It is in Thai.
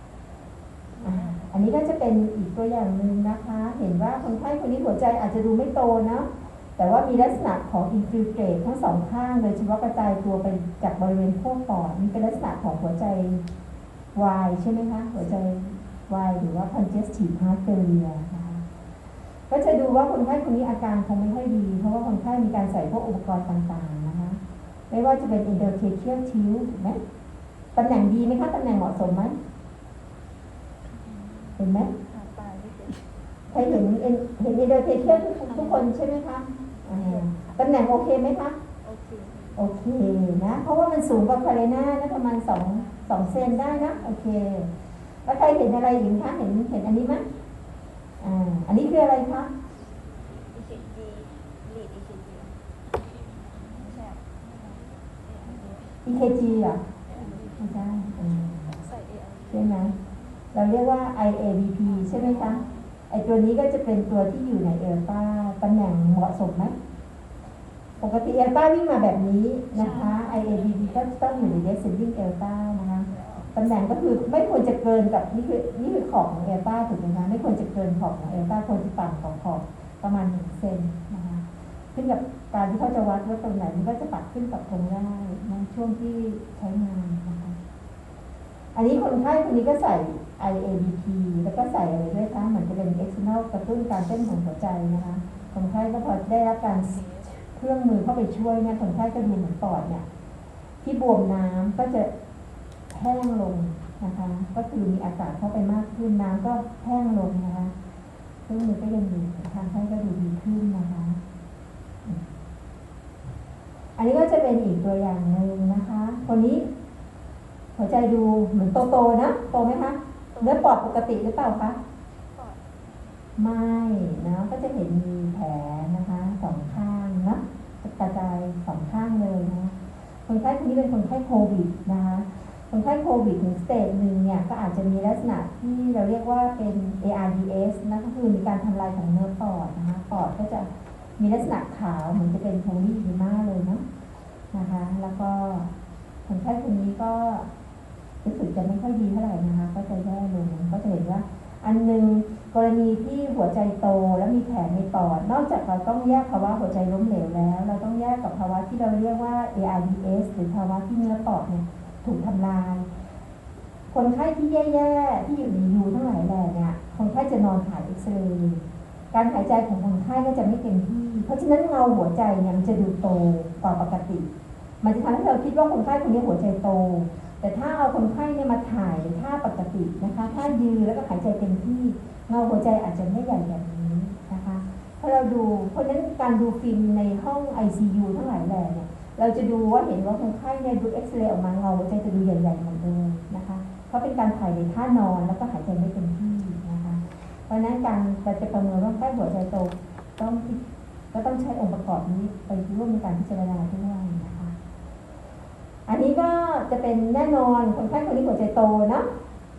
อันนี้ก็จะเป็นอีกตัวอย่างหนึ่งนะคะ เห็นว่าคนไข้คนนี้หัวใจอาจจะดูไม่โตนะแต่ว่ามีลักษณะของอินฟิลเ a t e ทั้งสองข้างโดยเฉพาะกระจายตัวไปจากบริเวณพวกปอดนี่เป็นลักษณะของหัวใจวายใช่ไหมคะหัวใจวายหรือว่า congestive heart failure นะคะก็จะดูว่าคนไข้คนนี้อาการคงไม่ค่อยดี เพราะว่าคนไข้มีการใส่พวกอุปกรณ์ต่าง ไม่ว่าจะเป็น endotracheal tube ถูกไหมตำแหน่งดีไหมคะตำแหน่งเหมาะสมไหมเห็นไหมใครเห็นเห็นเห็น endotracheal ทุกทุกคนใช่ไหมคะตำแหน่งโอเคไหมคะโอเคโอเคนะ เพราะว่ามันสูงกว่าคาเรน่านะประมาณสองสองเซนได้นะ โอเค แล้วใครเห็นอะไรอีกคะเห็นเห็นอันนี้ไหมอ่า อันนี้คืออะไรคะ EKG ลีด EKG ไม่ใช่ EKG เหรอไม่ใช่ใส่ใช่ไหมเราเรียกว่า IABP ใช่ไหมคะไอตัวนี้ก็จะเป็นตัวที่อยู่ในเอลต้าตำแหน่งเหมาะสมไหมปกติเอลต้าวิ่งมาแบบนี้นะคะ IABP ก็ต้องอยู่ใน descending เอลต้านะคะตำแหน่งก็คือไม่ควรจะเกินกับนี่คือนี่คือขอบของเอลต้าถูกไหมคะไม่ควรจะเกินขอบของเอลต้าควรจะต่ำกว่าขอบประมาณหนึ่งเซน ขึ้นกับการที่เขาจะวัดว่าตรงไหนมันก็จะปรับขึ้นปรับลงได้ในช่วงที่ใช้งานนะคะอันนี้คนไข้คนนี้ก็ใส่ IABP แล้วก็ใส่อะไรด้วยคะเหมือนจะเป็น external กระตุ้นการเต้นของหัวใจนะคะคนไข้ก็พอได้รับการเครื่องมือเข้าไปช่วยเนี่ยคนไข้ก็ดูเหมือนปอดเนี่ย ที่บวมน้ำก็จะแห้งลงนะคะ ก็คือมีอากาศเข้าไปมากขึ้นน้ำก็แห้งลงนะคะเครื่องมือก็ยังดีทางไข้ก็ดูดีขึ้นนะคะ อันนี้ก็จะเป็นอีกตัวอย่างหนึ่งนะคะ คนนี้ หัวใจดูเหมือนโตๆนะโตไหมคะเนื้อปอดปกติหรือเปล่าคะไม่นะก็จะเห็นมีแผลนะคะสองข้างนะกระจายสองข้างเลยนะคนไข้คนนี้เป็นคนไข้โควิดนะคะคนไข้โควิดถึงสเตจหนึ่งเนี่ยก็อาจจะมีลักษณะที่เราเรียกว่าเป็น ARDS นะก็คือมีการทำลายของเนื้อปอดนะคะปอดก็จะ มีลักษณะขาวเหมือนจะเป็นโพลีดีมาเลยเนาะนะคะ แล้วก็คนไข้คนนี้ก็รู้สึกจะไม่ค่อยดีเท่าไหร่นะคะ ก็จะแย่ลงก็จะเห็นว่า อันหนึ่งกรณีที่หัวใจโตแล้วมีแผลในปอด นอกจากเราต้องแยกภาวะหัวใจล้มเหลวแล้ว เราต้องแยกกับภาวะที่เราเรียกว่า ARDS หรือภาวะที่เนื้อปอดเนี่ยถูกทำลาย คนไข้ที่แย่ๆที่อยู่ในยูทั้งหลายแหล่เนี่ยคนไข้จะนอนถ่ายเอ็กซเรย์ การหายใจของคนไข้ก็จะไม่เต็มที่ เพราะฉะนั้นเงาหัวใจเนี่ยมันจะดูโตกว่าปกติ มันจะทำให้เราคิดว่าคนไข้คนนี้หัวใจโต แต่ถ้าเอาคนไข้เนี่ยมาถ่ายท่าปกตินะคะท่ายืนแล้วก็หายใจเต็มที่ เงาหัวใจอาจจะไม่ใหญ่แบบนี้นะคะพราเราดู เพราะฉะนั้นการดูฟิล์มในห้อง ICU ทั้งหลายแหล่เนี่ยเราจะดูว่าเห็นว่าคนไข้เนี่ยดูเอ็กซเรย์ออกมาเงาหัวใจจะดูใหญ่ๆเหมดเลยนะคะ เพราะเป็นการถ่ายในท่านอนแล้วก็หายใจไม่เต็มที่ เพราะฉะนั้นการเราจะประเมินว่าไข้หัวใจโตต้องก็ต้องใช้องค์ประกอบนี้ไปร่วมในการพิจารณาด้วยนะคะ อันนี้ก็จะเป็นแน่นอนคนไข้คนนี้หัวใจโตนะ